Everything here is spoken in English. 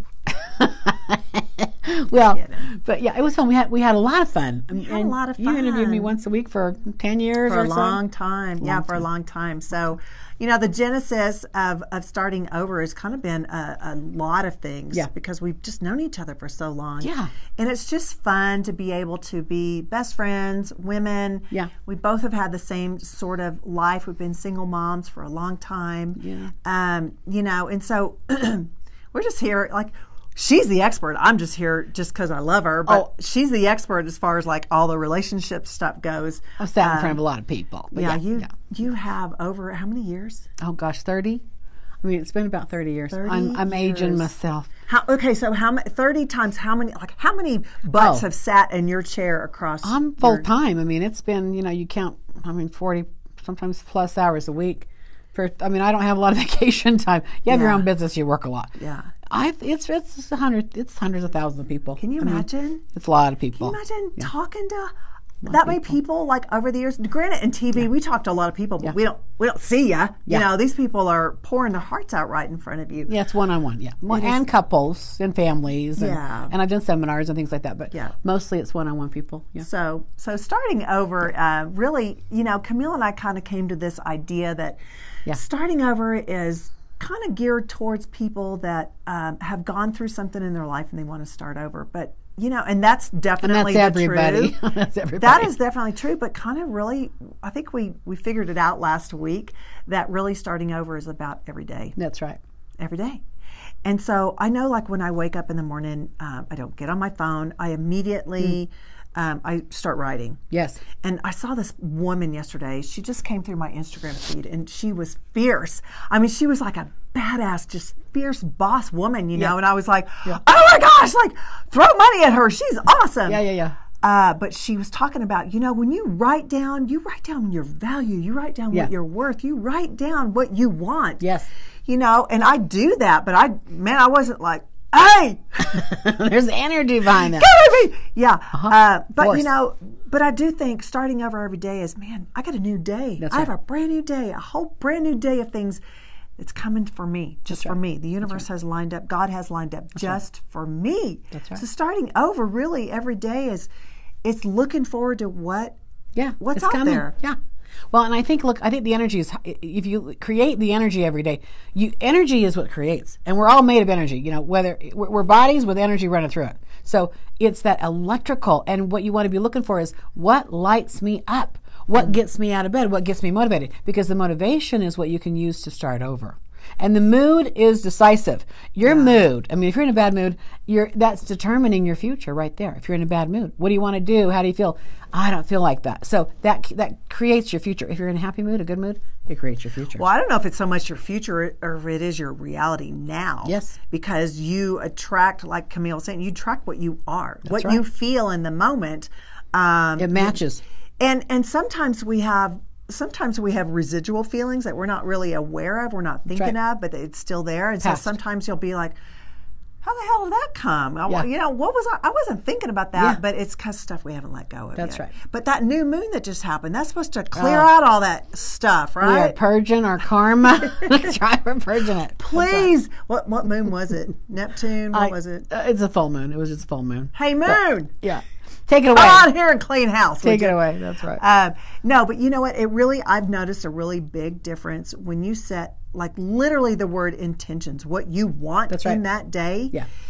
Well, but yeah, it was fun. We had we had a lot of fun. We had a lot of You interviewed me fun. once a week for ten years for or a so. long time. yeah, for a long time. So, you know, the genesis of, of starting over has kind of been a, a lot of things Yeah. because we've just known each other for so long. Yeah. And it's just fun to be able to be best friends, women. Yeah. We both have had the same sort of life. We've been single moms for a long time. Yeah. Um, you know, and so we're just here like She's the expert. I'm just here just because I love her, but Oh. she's the expert as far as like all the relationship stuff goes. I sat in front of a lot of people. But Yeah, yeah, you you have over how many years? Oh gosh, thirty. I mean, it's been about thirty years. I'm, 30 I'm aging years. myself. How okay? So how many? Thirty times how many? Like how many butts Oh. have sat in your chair across? I'm full time. I mean, it's been you know you count. I mean, forty sometimes plus hours a week. For I mean, I don't have a lot of vacation time. You have your Yeah. own business. You work a lot. yeah. I've, it's it's a hundred it's hundreds of thousands of people. Can you I mean, imagine? it's a lot of people. imagine talking to that many people like over the years. Granted, in TV we talk to a lot of people, but we don't we don't see ya. You Yeah. know, these people are pouring their hearts out right in front of you. Yeah, it's one on one. Yeah, Well, and couples and families. And, Yeah. and I've done seminars and things like that. But Yeah. mostly it's one on one people. Yeah. So, so starting over, uh, really, you know, Camille and I kind of came to this idea that Yeah. starting over is kind of geared towards people that um, have gone through something in their life and they want to start over. But you know, and that's definitely that's the everybody. truth. That's everybody. That is definitely true, but kind of really, I think we we figured it out last week that really starting over is about every day That's right. every day. And so I know, like, when I wake up in the morning, um, I don't get on my phone. I immediately Mm. um, I start writing. Yes. And I saw this woman yesterday. She just came through my Instagram feed, and she was fierce. I mean, she was like a badass, just fierce boss woman, you know. And I was like, oh my gosh, like throw money at her. She's awesome. Yeah, yeah, yeah. Uh, but she was talking about, you know, when you write down, you write down your value, you write down Yeah. what you're worth, you write down what you want. Yes. You know, and I do that, but I, man, I wasn't like, hey, There's energy behind that. baby. Yeah. Uh, but, you course. know, but I do think starting over every day is, man, I got a new day. I have a brand new day, a whole brand new day of things. It's coming for me, just for me. The universe has lined up, God has lined up just for me. That's right. So starting over really every day is, it's looking forward to what Yeah. What's it's out coming. there? Yeah. Well, and I think look, I think the energy is if you create the energy every day, you energy is what creates, and we're all made of energy. You know, whether we're, we're bodies with energy running through it, so it's that electrical. And what you want to be looking for is what lights me up, what gets me out of bed, what gets me motivated, because the motivation is what you can use to start over. And the mood is decisive. Your mood. I mean, if you're in a bad mood, you're that's determining your future right there. If you're in a bad mood, what do you want to do? How do you feel? I don't feel like that. So that that creates your future. If you're in a happy mood, a good mood, it creates your future. Well, I don't know if it's so much your future or if it is your reality now. Yes. Because you attract, like Camille was saying, you attract what you are, what right. you feel in the moment. Um, it matches. and and sometimes we have sometimes we have residual feelings that we're not really aware of, we're not thinking right. of, but it's still there. And Past. so sometimes you'll be like, how the hell did that come? I, Yeah. You know, what was I? I wasn't thinking about that, Yeah. but it's kind of stuff we haven't let go of. That's yet. right. Oh. But that new moon that just happened, that's supposed to clear out all that stuff, right? We are purging our karma. That's right. We're purging it. Please. What what moon was it? Neptune? What I- was it? uh, it's a full moon. It was just a full moon. Hey, moon. Yeah. Take it away. Come on here and clean house. would Take it you? away. That's right. Um, no, but you know what? It really, I've noticed a really big difference when you set, like, literally the word intentions, what you want right. in that day. Yeah.